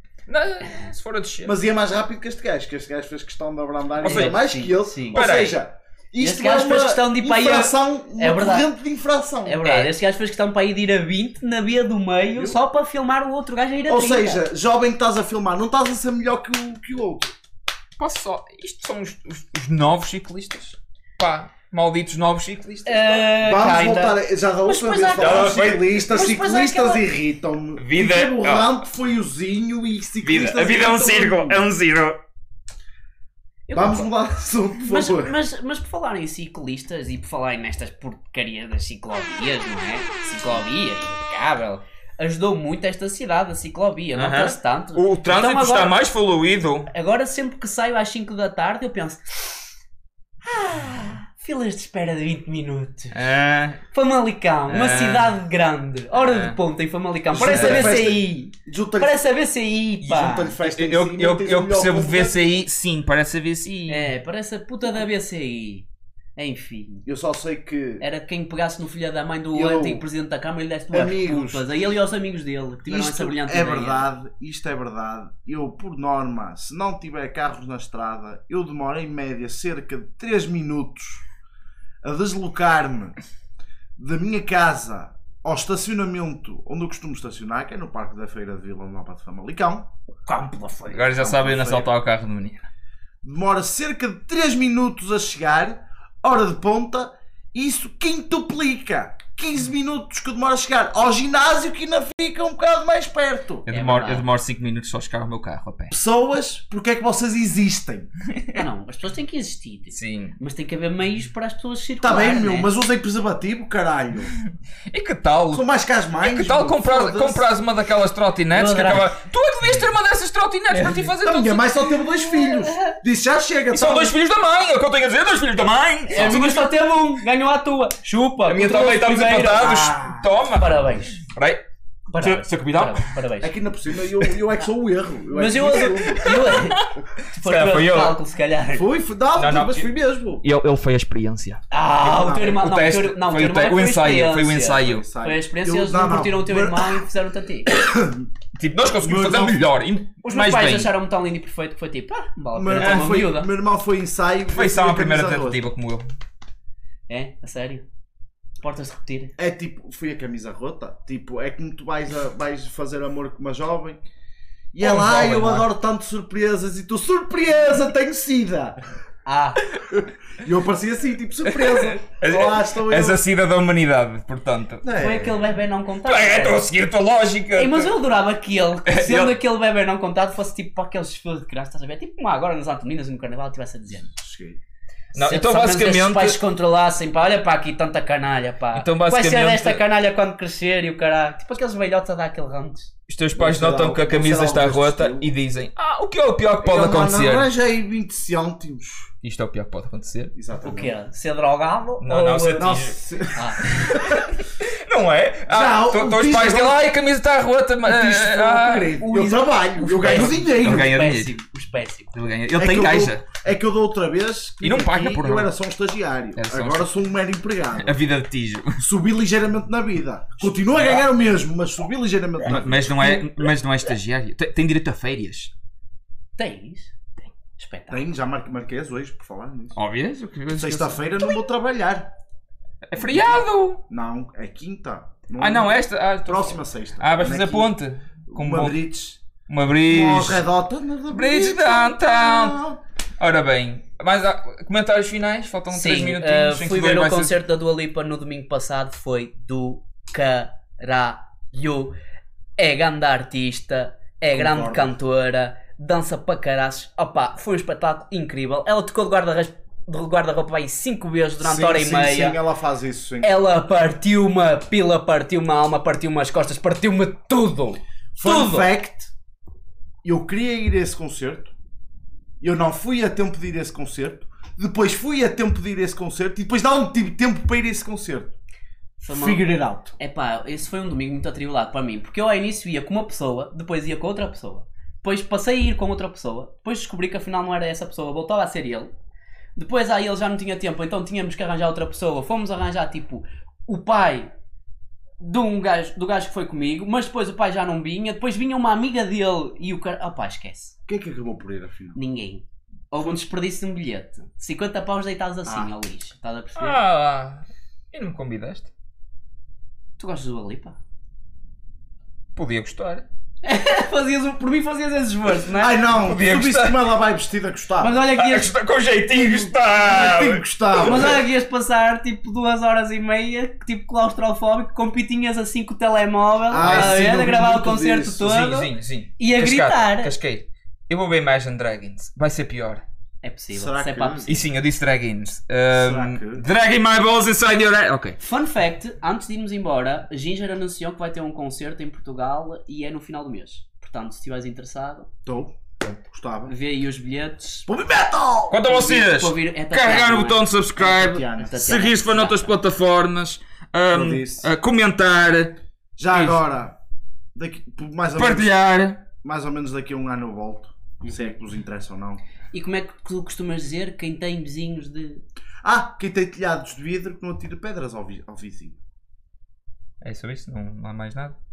Não, se for a descer. Mas ia mais rápido que este gajo, que este gajo fez questão de abrandar Ou ainda seja, mais sim, que ele. sim. Ou Espera aí. seja, Este isto é gajo fez uma questão de ir para aí a- infração, uma É verdade. corrente de infração. É verdade, É. estes gajos depois que estão para ir de ir a 20 na via do meio Viu? só para filmar o outro gajo a ir a É. Ou 30. seja, jovem que estás a filmar, não estás a ser melhor que o, que o outro. Posso só. Isto são os, os- os novos ciclistas. Pá, malditos novos ciclistas. Eh, Vamos kinda. voltar. a- Já da outra Mas depois vez há- falámos Já foi- de ciclistas, mas depois há ciclistas aquela- irritam-me. Vida- Fiquei é- borrante, foi o zinho e ciclistas. irritam-me. é um círculo. Eu Vamos concordo. mudar de assunto, por mas, favor. mas, mas por falar em ciclistas e por falar nestas porcarias das ciclovias, não é? Ciclovia, impecável. Ajudou muito esta cidade, a ciclovia, Aham. nota-se tanto. O trânsito está Então agora- tá mais poluído. Agora sempre que saio às 5 da tarde eu penso... Ah, filas de espera de 20 minutos. É. Famalicão, uma É. cidade grande. Hora É. de ponta em Famalicão. Isso Parece é a festa. BCI. Junta-lhe Parece a BCI, pá. junta-lhe festa em Eu, cima, um eu, tens o eu melhor percebo convidado. VCI, sim, parece a VCI. É, parece a puta da BCI. Enfim. Eu só sei que Era quem pegasse no filho da mãe do Eu- antigo presidente da Câmara e lhe deste umas Amigos. putas. A ele e aos amigos dele, que tiveram essa Isto brilhante é ideia. verdade, isto é verdade. Eu, por norma, se não tiver carros na estrada, eu demoro em média cerca de 3 minutos a deslocar-me da minha casa ao estacionamento onde eu costumo estacionar, que é no Parque da Feira de Vila Nova de Famalicão. Campo da Feira. Agora já sabem onde assaltar o carro do menino. Demora cerca de 3 minutos a chegar, hora de ponta, e isso quintuplica. 15 minutos que demora a chegar ao ginásio que ainda fica um bocado mais perto. Eu É demoro, eu verdade. demoro 5 minutos só chegar ao meu carro a pé. Pessoas, porque é que vocês existem? Ah, não, as pessoas têm que existir. Sim. Mas tem que haver meios para as pessoas Está circular. Tá bem, meu, né? mas usem preservativo, caralho. E que tal? é São mais que as mães. Que tal meu, comprar, foda-se. comprar uma daquelas trotinetes Eu que adorava. acaba. Tu é que devias ter uma dessas trotinetes para ti fazer A tudo. Então, minha mãe só teve dois filhos. Disse, já chega. E são tá dois filhos da mãe, é o que eu tenho a dizer, dois filhos da mãe. A minha só teve um, ganhou à tua. Chupa, A minha controla-se também estamos primeiro. empatados. Ah. Toma. Parabéns. Peraí. Parabéns. Seu- seu capitão? Parabéns, Parabéns. Aqui na por cima eu, eu é que sou o erro. é Mas que eu. sou o eu, erro. se calhar for foi eu. eu. Cálculo, se calhar. Fui, fui, não, Não, não, mas eu- fui mesmo. Ele, ele foi a experiência. Ah, o teu irmão. o não, teste. o teu, não, foi o, teu te- irmão o é que ensaio. Foi o experiência. ensaio. Foi a experiência, Eu- eles não, não não. curtiram o teu Mas- irmão e fizeram-te a ti. Tipo, nós conseguimos Meu fazer irmão- melhor. e Os meus mais pais bem. acharam-me tão lindo e perfeito que foi tipo, ah, vale a Meu pena, irmão toma foi, miúda. meu irmão foi ensaio. Foi só uma a primeira camisa roxa. tentativa como eu. É, a sério. Portas de repetir. É tipo, fui a camisa rota. Tipo, é como tu vais, a- vais fazer amor com uma jovem. E Um ela, ai, jovem, eu não é? adoro tanto surpresas. E tu, surpresa, tenho sida. Ah, E eu apareci assim, tipo, surpresa. Olá, estou eu. És a cida da humanidade, portanto. Não é? foi aquele bebê não contado. É, estou a seguir a tua lógica. Ei, mas eu adorava que ele, que sendo Ele- aquele bebê não contado, fosse tipo para aqueles filhos de criança, estás a ver? Tipo como há agora nas Antoninas e no Carnaval estivesse a dizer. Cheguei. Não, Se- então só menos basicamente- estes pais controlassem, pá, olha para aqui tanta canalha, pá. Então, Vai ser basicamente- desta canalha quando crescer e o caralho. Tipo aqueles velhotes a dar aquele ramos. Os teus pais Não será- notam que a não camisa será está algo deste rota estilo. e dizem: Ah, o que é o pior que pode Ele, "Mano, acontecer? Arranjei 20 cêntimos. Isto é o pior que pode acontecer. O Exatamente. quê? Ser drogado? Não, ou... não, ser- Não, se- Ah, Não é? Ah, Já, o- to- o to- os Tijo pais agora- dele, ai, a camisa está rota, mas. Isto foi um ah, upgrade. o Eu Isa- trabalho, eu os ganho péssimos, dinheiro. Ele ganha os dinheiro. péssimos, Os péssimos. Ele, ganha- ele É tem que eu gaja. dou- é que eu da outra vez E não vim paga aqui, por Eu nada. era só um estagiário. Era só um É. Agora sou um mero empregado. A vida de Tijo. Subi ligeiramente na vida. Continuo a ganhar o mesmo, mas subi ligeiramente na vida. Mas não é, mas não é estagiário. Tem, tem direito a férias. Tens? Tem. Espetáculo. Tenho, já mar- marquei as hoje, por falar nisso. Óbvio? que- que- que- Sexta-feira não vou trabalhar. É feriado! Não, é quinta. Ah, não, esta. Ah, tô- Próxima sexta. é Ah, vais fazer Aqui. ponte. Com um Uma bom- um Brits. Uma brisa. Bridge downtown. Ora bem, mais há- comentários finais? Faltam 3 Sim, minutinhos. eh, sem fui saber, ver o vai ser- concerto da Dua Lipa no domingo passado, foi do caralho. É grande artista, é grande Concordo. cantora, dança para caraças. Opa, foi um espetáculo incrível. Ela tocou de guarda-ras- de guarda-roupa aí 5 vezes durante Sim, a hora e sim, meia. Sim, ela faz isso, sim. assim? Ela partiu uma pila, partiu uma alma, partiu umas costas, partiu-me tudo. Fun Tudo. fact, eu queria ir a esse concerto, eu não fui a tempo de ir a esse concerto, depois fui a tempo de ir a esse concerto e depois não tive tempo para ir a esse concerto. Foi uma- Figure it out. Epá, esse foi um domingo muito atribulado para mim, porque eu ao início ia com uma pessoa, depois ia com outra pessoa, depois passei a ir com outra pessoa, depois descobri que afinal não era essa pessoa, voltava a ser ele. Depois aí ele já não tinha tempo, então tínhamos que arranjar outra pessoa. Fomos arranjar tipo o pai de um gajo, do gajo que foi comigo, mas depois o pai já não vinha, depois vinha uma amiga dele e o cara. Opá, esquece. O que é que acabou por ir afinal? Ninguém. Houve um desperdício de um bilhete. 50 paus deitados assim Ah. ao lixo. Estás a perceber? Ah, e não me convidaste? Tu gostas do Alipa? Podia gostar. fazias, o- por mim fazias esse esforço, não é? Ai não, Podia tu viste gostar. como ela vai vestida Gustavo. Mas olha que ias, Gostar Ah, com jeitinho, Tem gostava! Gustavo. mas olha que ias passar tipo duas horas e meia, tipo claustrofóbico, com pitinhas assim com o telemóvel, tá Ah, a, sim, ver, eu a vi gravar o muito concerto disso. todo Sim, sim, sim. e a gritar. Casquei. Eu vou ver Imagine Dragons. Vai ser pior. É possível, Será se é que- pá possível. E sim, eu disse Dragons. Será é- Ahm, Hum. que- Dragging my balls inside your ass. Ok. Fun fact, antes de irmos embora, Ginger anunciou que vai ter um concerto em Portugal e é no final do mês. Portanto, se estiveres interessado, Estou. Gustavo. vê aí os bilhetes. Bobby Metal! Quanto a Então, vocês, Para ouvir- é Tatiana, carregar não o é? botão de subscribe, Tatiana. seguir-se para noutras plataformas, ahm, Eu disse. ah, comentar, Já Isso. agora, daqui, por mais, ou menos, partilhar. mais ou menos daqui a um ano eu volto. Não sei é que vos interessa ou não. E como é que tu costumas dizer quem tem vizinhos de. Ah, quem tem telhados de vidro que não atira pedras ao, vi- ao vizinho. É só isso? Não, há mais nada?